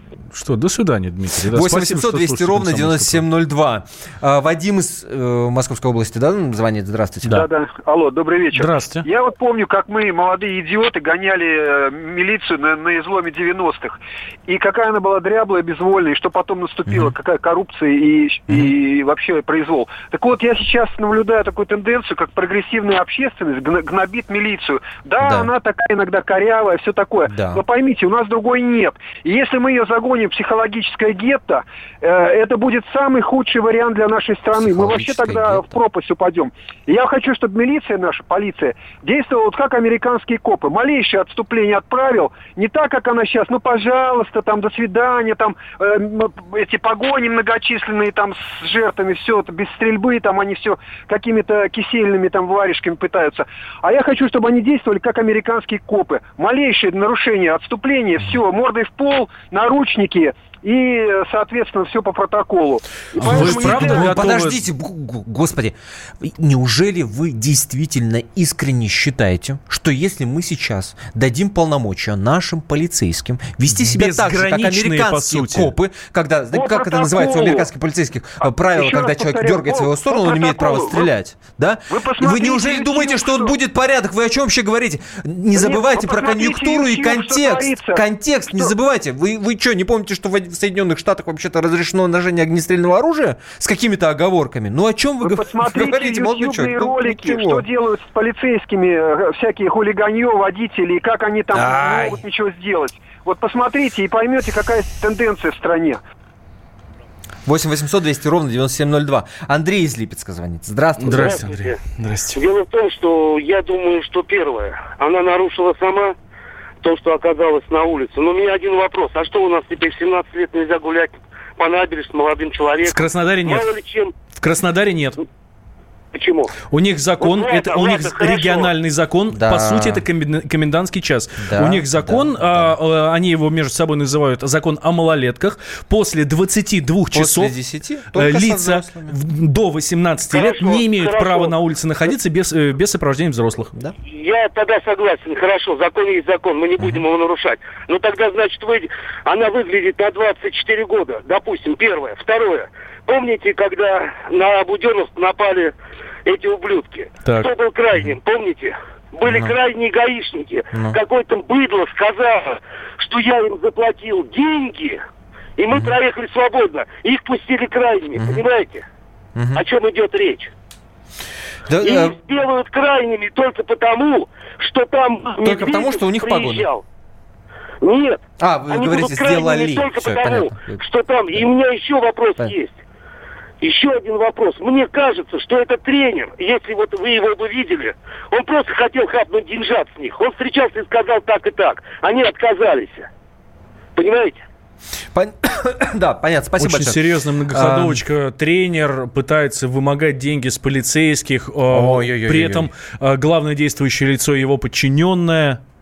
Что, до свидания, Дмитрий. Да, 8 спасибо, 800 что 200 слушаете ровно «Комсомольскую 9702. А, Вадим из э, Московской области, да, звонит? Здравствуйте. Да. Да, да. Алло, добрый вечер. Здравствуйте. Я вот помню, как мы, молодые идиоты, гоняли э, милицию на, на изломе 90-х. И какая она была дряблая, безвольная, и что потом наступила, какая коррупция и, и вообще произвол. Так вот, я сейчас наблюдаю такую тенденцию, как прогрессивная общественность гнобит милицию. Да, Да. она такая иногда корявая, все такое. Да. Но поймите, у нас другой нет. И если мы ее загоним в психологическое гетто, э, это будет самый худший вариант для нашей страны. Мы вообще тогда в гетто. пропасть упадем. И я хочу, чтобы милиция наша, полиция, действовала вот как американские копы. Малейшее отступление от правил, не так, как она сейчас, ну, пожалуйста, там, до свидания, там, э, эти погони многочисленные, там, с жертвами, все, это без стрельбы, там, они все какими-то кисельными, там, варежками пытаются. А я хочу, чтобы они действовали как американские копы. Малейшее нарушение, отступление, все, мордой в пол, наручники, некие и, соответственно, все по протоколу. И Вы правда готовы- Подождите, господи, неужели вы действительно искренне считаете, что если мы сейчас дадим полномочия нашим полицейским вести себя так же, как американские копы, когда, По как это называется у протоколу. американских полицейских А, правило, еще когда человек повторяю, дергает в по- его сторону, он имеет право протоколу. стрелять, да? Вы вы неужели думаете, что что- будет порядок? Вы о чем вообще говорите? Не забывайте вы про конъюнктуру и контекст. Контекст, не Что? забывайте. Вы, вы что, не помните, что в в Соединенных Штатах вообще-то разрешено ношение огнестрельного оружия с какими-то оговорками? Ну о чем вы, Вы говорите, молодой человек? Ну, ролики, ничего. что делают с полицейскими э, всякие хулиганье, водители, и как они там Ай. не могут ничего сделать. Вот посмотрите и поймете, какая тенденция в стране. 8 800 200 ровно 9702. Андрей из Липецка звонит. Здравствуйте. Здравствуйте, Андрей. Здрасте. Дело в том, что я думаю, что первое, она нарушила сама то, что оказалась на улице. Но у меня один вопрос. А что у нас теперь в 17 лет нельзя гулять по набережной с молодым В человеком? Краснодаре нет. Мало ли чем. В Краснодаре нет. Почему? У них закон, Вот ладно, это у них хорошо. региональный закон, Да. по сути это комен- комендантский час. Да, у них закон, да, а, а, они его между собой называют закон о малолетках. После 22 После часов 10 э, лица до 18 лет Хорошо, не имеют хорошо. права на улице находиться без, э, без сопровождения взрослых. Да? Я тогда согласен, хорошо, закон есть закон, мы не будем его нарушать. Но тогда, значит, вы, она выглядит на 24 года, допустим, первое. Второе, помните, когда на Буденновск напали эти ублюдки? Так. Кто был крайним, помните? Были Ну. крайние гаишники. Ну. Какой-то быдло сказал, что я им заплатил деньги, и мы проехали свободно. Их пустили крайними, понимаете? Мгм. О чем идет речь? Да, И э, их делают крайними только потому, что там Только потому, что у них погода. приезжал. Нет. А, вы они говорите, сделали. Только Всё, потому, понятно. что там. И у меня еще вопрос Понятно. есть. Еще один вопрос. Мне кажется, что этот тренер, если вот вы его бы видели, он просто хотел хапнуть деньжат с них. Он встречался и сказал так и так. Они отказались. Понимаете? пон- Да, понятно. Спасибо Очень большое. серьезная многоходовочка. Тренер пытается вымогать деньги с полицейских. Ой-ой-ой-ой. При этом э, главное действующее лицо его подчиненное.